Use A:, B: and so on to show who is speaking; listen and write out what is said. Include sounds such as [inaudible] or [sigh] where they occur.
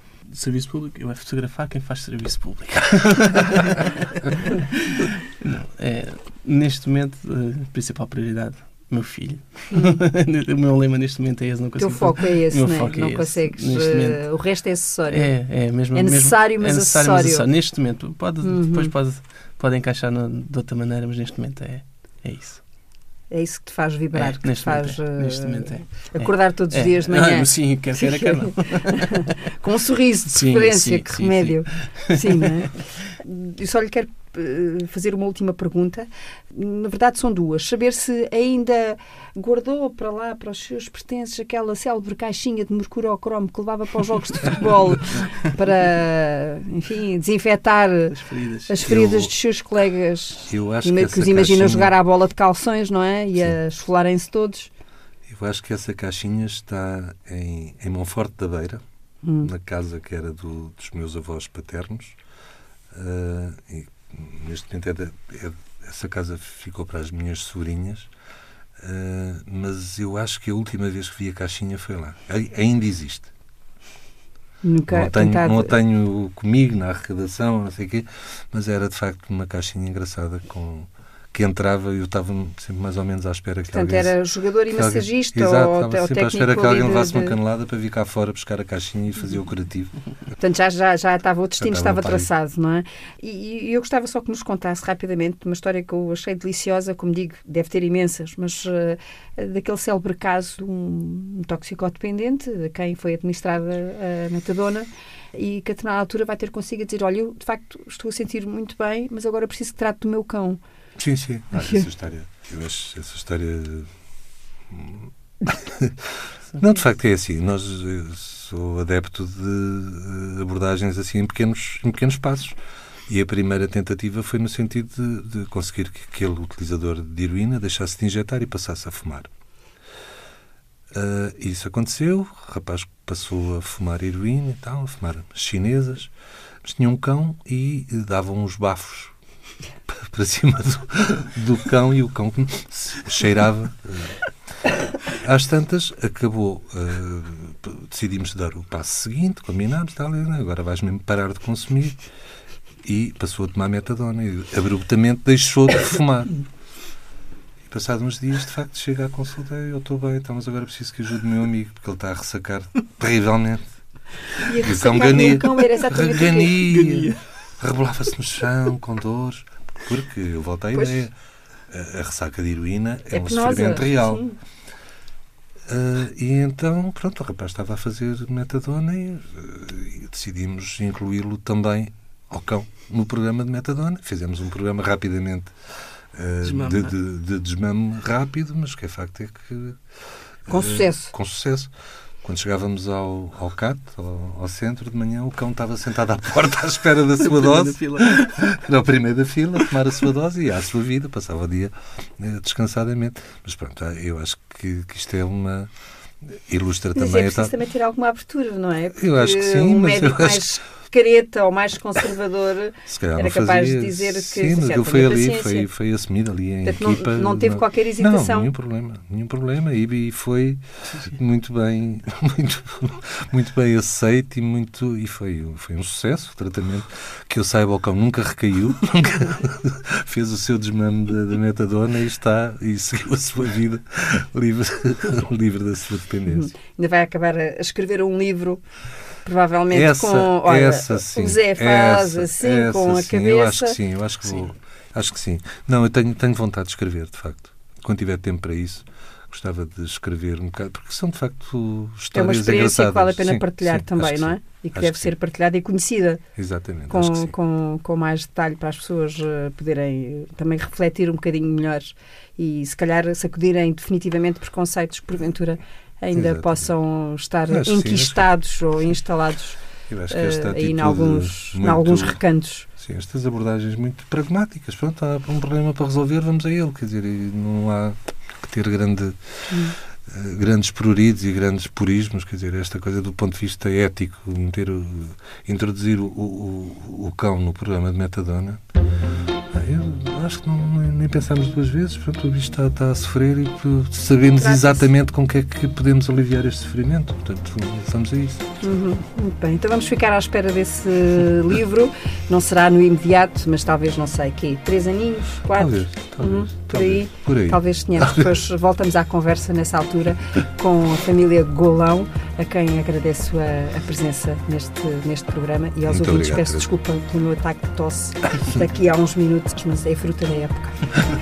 A: Serviço público, eu é fotografar quem faz serviço público. [laughs] Não, é, neste momento, a principal prioridade, meu filho. [laughs] o meu lema neste momento é esse, não
B: O teu
A: consigo.
B: foco é esse, não é?
A: foco é
B: não consegues. eh, o resto é acessório.
A: É, é mesmo.
B: É necessário,
A: mesmo,
B: mas
A: é necessário, mas
B: acessório.
A: Neste momento, pode,
B: Uhum.
A: depois pode, pode encaixar no- de outra maneira, mas neste momento é, é isso.
B: É isso que te faz vibrar,
A: É,
B: que te faz
A: é, neste momento é.
B: acordar todos os
A: É.
B: dias de
A: Ah,
B: manhã.
A: mas sim, quer queira, quer não.
B: Com um sorriso de
A: Sim,
B: preferência,
A: sim,
B: que
A: sim,
B: remédio. Sim, não é? [laughs] Eu só lhe quero fazer uma última pergunta. Na verdade, são duas. Saber se ainda guardou para lá, para os seus pertences, aquela célebre caixinha de mercurocromo que levava para os jogos de futebol [laughs] para, enfim, desinfetar
A: As feridas.
B: as feridas
C: Eu-
B: dos seus colegas.
C: Eu acho que
B: que os imagina
C: caixinha-
B: jogar à bola de calções, não é? E
C: Sim.
B: a esfolarem-se todos.
C: Eu acho que essa caixinha está em, em Monforte da Beira,
B: Hum.
C: na casa que era do- dos meus avós paternos. Ah, e neste momento é da- é- essa casa ficou para as minhas sobrinhas. Ah, mas eu acho que a última vez que vi a caixinha foi lá. Ai- Ainda existe.
B: Nunca
C: Não a, tenho,
B: tentado-
C: não a tenho comigo na arrecadação, não sei o quê, mas era de facto uma caixinha engraçada com, que entrava e eu estava sempre mais ou menos à espera que
B: Portanto,
C: alguém.
B: era jogador e
C: alguém-
B: massagista
C: Exato,
B: ou,
C: estava
B: ou
C: sempre à espera que alguém
B: de-
C: levasse uma
B: de-
C: canelada para vir cá fora buscar a caixinha e fazer o curativo.
B: Portanto, já, já, já estava, o destino
C: estava
B: estava
C: pai.
B: traçado, não é? E, e eu gostava só que nos contasse rapidamente uma história que eu achei deliciosa, como digo, deve ter imensas, mas eh, daquele célebre caso de um, um toxicodependente, a quem foi administrada a metadona, e que a determinada altura vai ter consigo a dizer, olha, eu de facto estou a sentir muito bem, mas agora preciso que trate do meu cão.
C: Sim, sim. Ah, essa história. Eu acho essa história. hum, [laughs] Não, de facto é assim. Nós, sou adepto de eh, abordagens assim em pequenos, em pequenos passos. E a primeira tentativa foi no sentido de, de conseguir que aquele utilizador de heroína deixasse de injetar e passasse a fumar. Ah, isso aconteceu, o rapaz passou a fumar heroína e tal, a fumar chinesas, mas tinha um cão e eh, dava uns bafos para cima do, do cão e o cão cheirava. Às tantas, acabou. Uh, decidimos dar o passo seguinte, combinámos, tal, agora vais mesmo parar de consumir. E passou a tomar metadona e abruptamente deixou de fumar. E passados uns dias, de facto, chega à consulta e eu estou bem, então, mas agora preciso que ajude o meu amigo, porque ele está a ressacar terrivelmente.
B: E, e o cão gania.
C: Rebolava-se no chão, com dores. Porque eu volto à pois. ideia. A, a, ressaca de heroína é, é um sofrimento real. Sim. Uh, e então, pronto, o rapaz estava a fazer metadona e, uh, e decidimos incluí-lo também ao cão no programa de metadona. Fizemos um programa rapidamente uh, de, de, de, desmame rápido, mas o que é facto é que.
B: Com sucesso.
C: Com sucesso. Quando chegávamos ao, ao CAT, ao, ao, centro de manhã, o cão estava sentado à porta à espera da [laughs] sua dose. Era o primeiro da fila a tomar a sua dose e ia à sua vida, passava o dia eh, descansadamente. Mas pronto, eu acho que, que isto é uma ilustra
B: mas
C: também.
B: É preciso também ter alguma abertura, não é?
C: Porque eu acho que sim,
B: um
C: mas
B: médico mais careta ou mais conservador [laughs] era capaz de dizer que
C: sim, mas ele foi ali, foi, foi assumido ali em Portanto, equipa.
B: Não, não teve qualquer hesitação.
C: Não, nenhum problema, nenhum problema e, e foi muito bem, [laughs] muito, muito bem aceito e muito e foi, foi um sucesso o tratamento que eu saiba o cão nunca recaiu, [laughs] nunca fez o seu desmame da, da metadona e está e seguiu a sua vida livre, livre da sua dependência.
B: Ainda vai acabar a escrever um livro provavelmente
C: essa,
B: com olha,
C: essa, sim,
B: o Zé faz essa, assim essa,
C: com
B: a
C: sim,
B: cabeça.
C: Eu acho que sim, eu acho que sim. vou. Acho que sim. Não, eu tenho, tenho vontade de escrever, de facto. Quando tiver tempo para isso, gostava de escrever um bocado, porque são de facto histórias
B: É uma experiência que vale a pena
C: sim,
B: partilhar
C: sim,
B: também, não é? E que deve que ser partilhada e conhecida.
C: Exatamente.
B: Com, com, com mais detalhe para as pessoas uh, poderem uh, também refletir um bocadinho melhor e se calhar sacudirem definitivamente preconceitos que porventura ainda Exatamente. possam estar enquistados sim, ou instalados
C: eu acho que esta uh,
B: aí em alguns, muito, em alguns recantos.
C: Sim, estas abordagens muito pragmáticas. Pronto, há um problema para resolver, vamos a ele. Quer dizer, não há que ter grande, uh, grandes pruridos e grandes purismos. Quer dizer, esta coisa do ponto de vista ético, meter o, introduzir o, o, o cão no programa de metadona. Acho que não, nem pensámos duas vezes. Portanto, o bicho está, está a sofrer e sabemos exatamente com o que é que podemos aliviar este sofrimento. Portanto, vamos a isso.
B: Uhum. Muito bem. Então vamos ficar à espera desse [laughs] livro. Não será no imediato, mas talvez, não sei, quê? Três aninhos? Quatro?
C: Talvez. talvez,
B: uhum.
C: Por,
B: talvez
C: aí, por aí.
B: Talvez tenhamos. Depois [laughs] voltamos à conversa nessa altura com a família Golão, a quem agradeço a, a presença neste, neste programa e aos
C: Muito
B: ouvintes
C: obrigado,
B: peço desculpa pelo meu ataque de tosse daqui a uns minutos, mas é fruta da época.